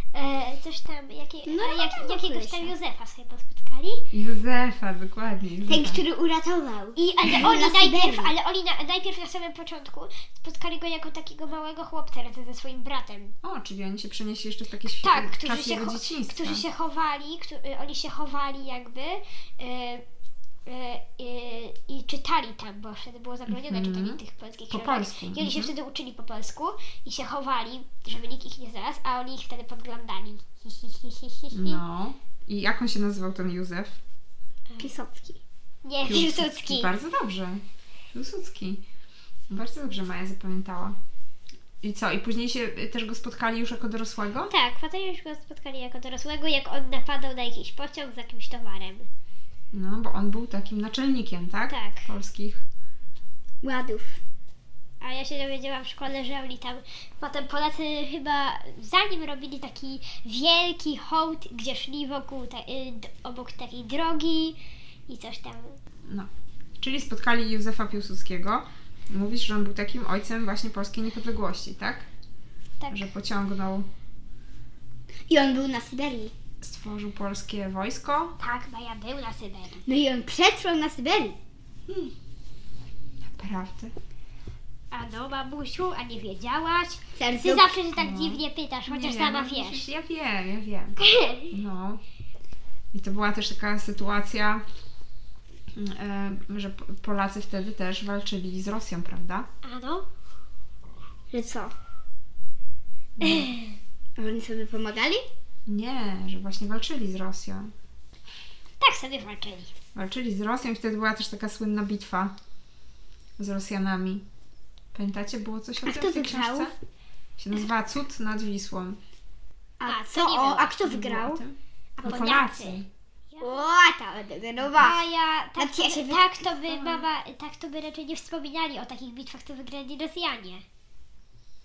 eee, coś tam, jakie, No, ale jak, takiego jakiegoś tam kolesia. Józefa sobie spotkali. Józefa, dokładnie. Tak, Ten, Józefa. który uratował. I, ale Na oni, najpierw, Syberii. ale oni na, najpierw na samym początku spotkali go jako takiego małego chłopca razem ze swoim bratem. O, czyli oni się przenieśli jeszcze w taki świ- Tak, którzy czas się, jego cho- dzieciństwa. którzy się chowali, któ- y, oni się chowali jakby y, y, y, i czytali tam, bo wtedy było zabronione Mhm. czytanie tych polskich Po książek. polsku, I oni się mhm. wtedy uczyli po polsku i się chowali, żeby nikt ich nie znalazł, a oni ich wtedy podglądali. No. I jak on się nazywał ten Józef? Pisocki. Nie, Piłsudski. Bardzo dobrze. Piłsudski. Bardzo dobrze Maja zapamiętała. I co? I później się y, też go spotkali już jako dorosłego? Tak, potem już go spotkali jako dorosłego, jak on napadał na jakiś pociąg z jakimś towarem. No, bo on był takim naczelnikiem, tak? Tak. Polskich. Ładów. A ja się dowiedziałam w szkole, że oni tam potem Polacy chyba zanim robili taki wielki hołd, gdzie szli wokół ta, y, d- obok takiej drogi i coś tam. No. Czyli spotkali Józefa Piłsudskiego. Mówisz, że on był takim ojcem właśnie polskiej niepodległości, tak? Tak. Że pociągnął, I on był na Syberii. stworzył polskie wojsko. Tak, Maja był na Syberii. No i on przetrwał na Syberii. Naprawdę. A no, mamusiu, a nie wiedziałaś? Serce Ty zawsze się tak No. dziwnie pytasz, chociaż Nie, sama no, wiesz. Ja wiem, ja wiem. No. I to była też taka sytuacja, e, że P- Polacy wtedy też walczyli z Rosją, prawda? A no, Że co? A oni sobie pomagali? Nie, że właśnie walczyli z Rosją. tak sobie walczyli. Walczyli z Rosją i wtedy była też taka słynna bitwa z Rosjanami. Pamiętacie, było coś o tym kto w tej wygrał? książce? Się nazywa Cud nad Wisłą. A, A, to co? nie O, wiem. a kto Nie było o wygrał? tym? A No, Polacy. O, ta odegrywa. Maja, tak, Znaczy, ja to się by, wy- tak to by mama, tak to by raczej nie wspominali o takich bitwach, co wygrali Rosjanie.